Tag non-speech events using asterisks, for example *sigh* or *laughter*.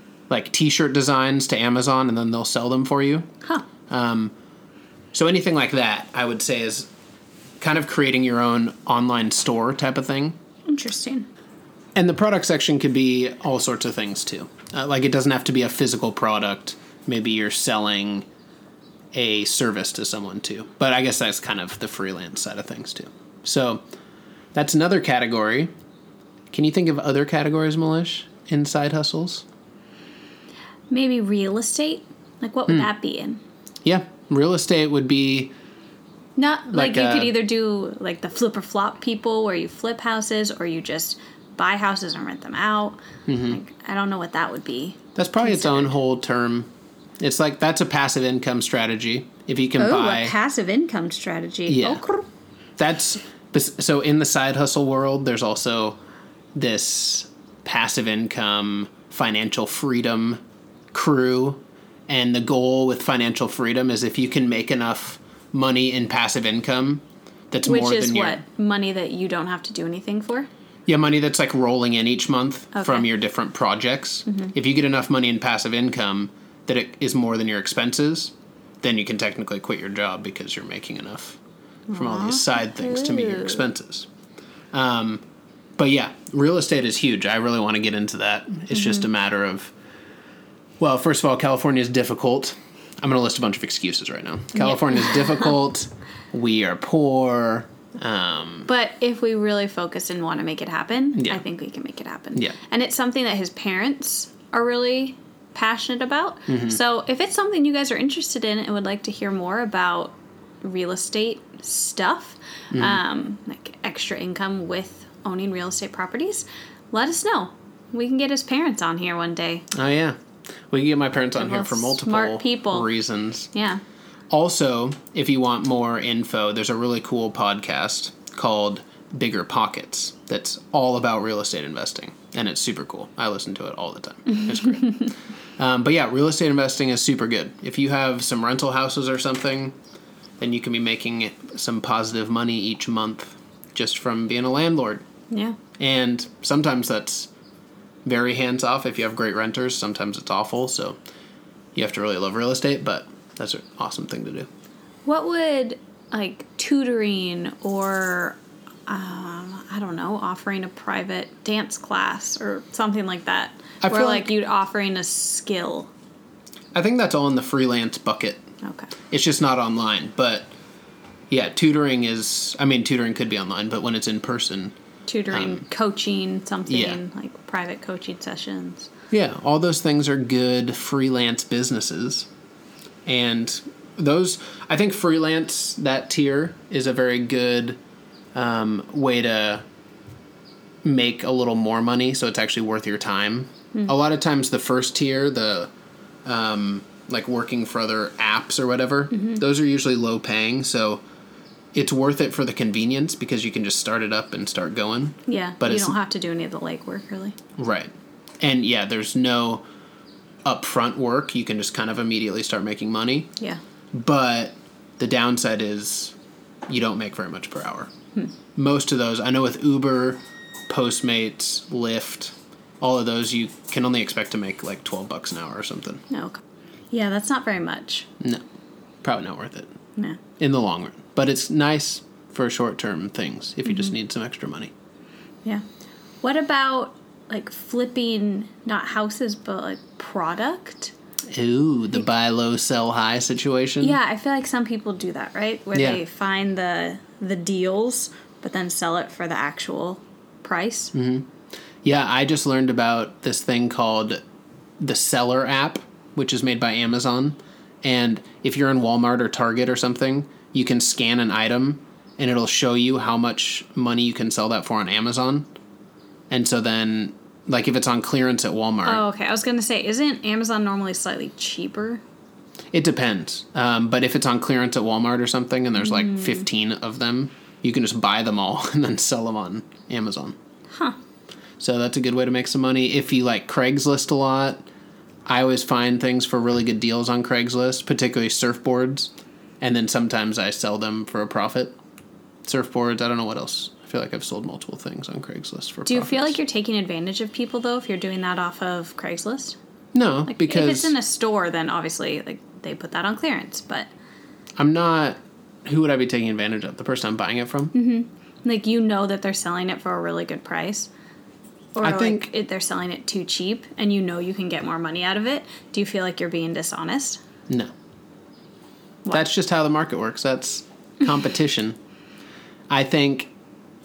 like t shirt designs to Amazon and then they'll sell them for you. Huh. So anything like that, I would say, is kind of creating your own online store type of thing. Interesting. And the product section could be all sorts of things too. Uh, like it doesn't have to be a physical product. Maybe you're selling a service to someone too. But I guess that's kind of the freelance side of things too. So that's another category. Can you think of other categories, Malish, in side hustles? Maybe real estate. Like what would Hmm. that be in? Yeah, real estate would be Not like, Like, you uh, could either do like the flip or flop people where you flip houses or you just buy houses and rent them out. Mm-hmm. Like, I don't know what that would be. that's probably its own whole term. It's like that's a passive income strategy. If you can Oh, buy a passive income strategy. Yeah. Oh, that's so in the side hustle world there's also this passive income financial freedom crew and the goal with financial freedom is if you can make enough money in passive income that's Which more is than your what? Money that you don't have to do anything for? yeah money that's like rolling in each month from Okay. your different projects if you get enough money in passive income that it is more than your expenses then you can technically quit your job because you're making enough from all these side things to meet your Wahoo. expenses um, but yeah real estate is huge i really want to get into that it's just a matter of well first of all california is difficult i'm going to list a bunch of excuses right now california is difficult we are poor But if we really focus and want to make it happen, Yeah. I think we can make it happen. Yeah. And it's something that his parents are really passionate about. Mm-hmm. So if it's something you guys are interested in and would like to hear more about real estate stuff, Mm-hmm. um, like extra income with owning real estate properties, let us know. We can get his parents on here one day. Oh yeah, we can get my parents on They're here both for multiple smart people. reasons. Yeah. Also, if you want more info, there's a really cool podcast called Bigger Pockets that's all about real estate investing, and it's super cool. I listen to it all the time. It's great. *laughs* um, but yeah, real estate investing is super good. If you have some rental houses or something, then you can be making some positive money each month just from being a landlord. Yeah. And sometimes that's very hands off if you have great renters. Sometimes it's awful. So you have to really love real estate, but that's an awesome thing to do. What would like tutoring or um, I don't know, offering a private dance class or something like that, I where feel like, like- you'd offering a skill? I think that's all in the freelance bucket. Okay, It's just not online. But yeah, tutoring is, I mean, tutoring could be online, but when it's in person, tutoring, coaching, something Um, yeah. like private coaching sessions. Yeah, all those things are good freelance businesses. And those, I think freelance, that tier, is a very good um, way to make a little more money so it's actually worth your time. A lot of times, the first tier, the um, like working for other apps or whatever, those are usually low paying. So it's worth it for the convenience because you can just start it up and start going. Yeah, But you it's- don't have to do any of the legwork really. Right. And yeah, there's no upfront work. You can just kind of immediately start making money. Yeah, But the downside is you don't make very much per hour. Most of those, I know with Uber, Postmates, Lyft, all of those, you can only expect to make like 12 bucks an hour or something. no. okay. Yeah, that's not very much. No, probably not worth it No. in the long run. But it's nice for short term things if you just need some extra money. Yeah. What about like flipping not houses but like product? Ooh, the buy low, sell high situation. Yeah, I feel like some people do that, right? Where Yeah. they find the the deals, but then sell it for the actual price. Mm-hmm. Yeah, I just learned about this thing called the Seller app, which is made by Amazon. And if you're in Walmart or Target or something, you can scan an item and it'll show you how much money you can sell that for on Amazon. And so then, like if it's on clearance at Walmart, Oh, okay. I was gonna say, isn't Amazon normally slightly cheaper? It depends. Um, but if it's on clearance at Walmart or something and there's Mm. like 15 of them, you can just buy them all *laughs* and then sell them on Amazon. Huh. So that's a good way to make some money. If you like Craigslist a lot, I always find things for really good deals on Craigslist, particularly surfboards. And then sometimes I sell them for a profit. Surfboards, I don't know what else. I feel like I've sold multiple things on Craigslist for Do you feel like profits. you're taking advantage of people though if you're doing that off of Craigslist? No, because if it's in a store, then obviously like they put that on clearance. But I'm not. Who would I be taking advantage of? The person I'm buying it from? like you know that they're selling it for a really good price, or I like think- it, they're selling it too cheap, and you know you can get more money out of it. Do you feel like you're being dishonest? No. That's just how the market works. That's competition. *laughs* I think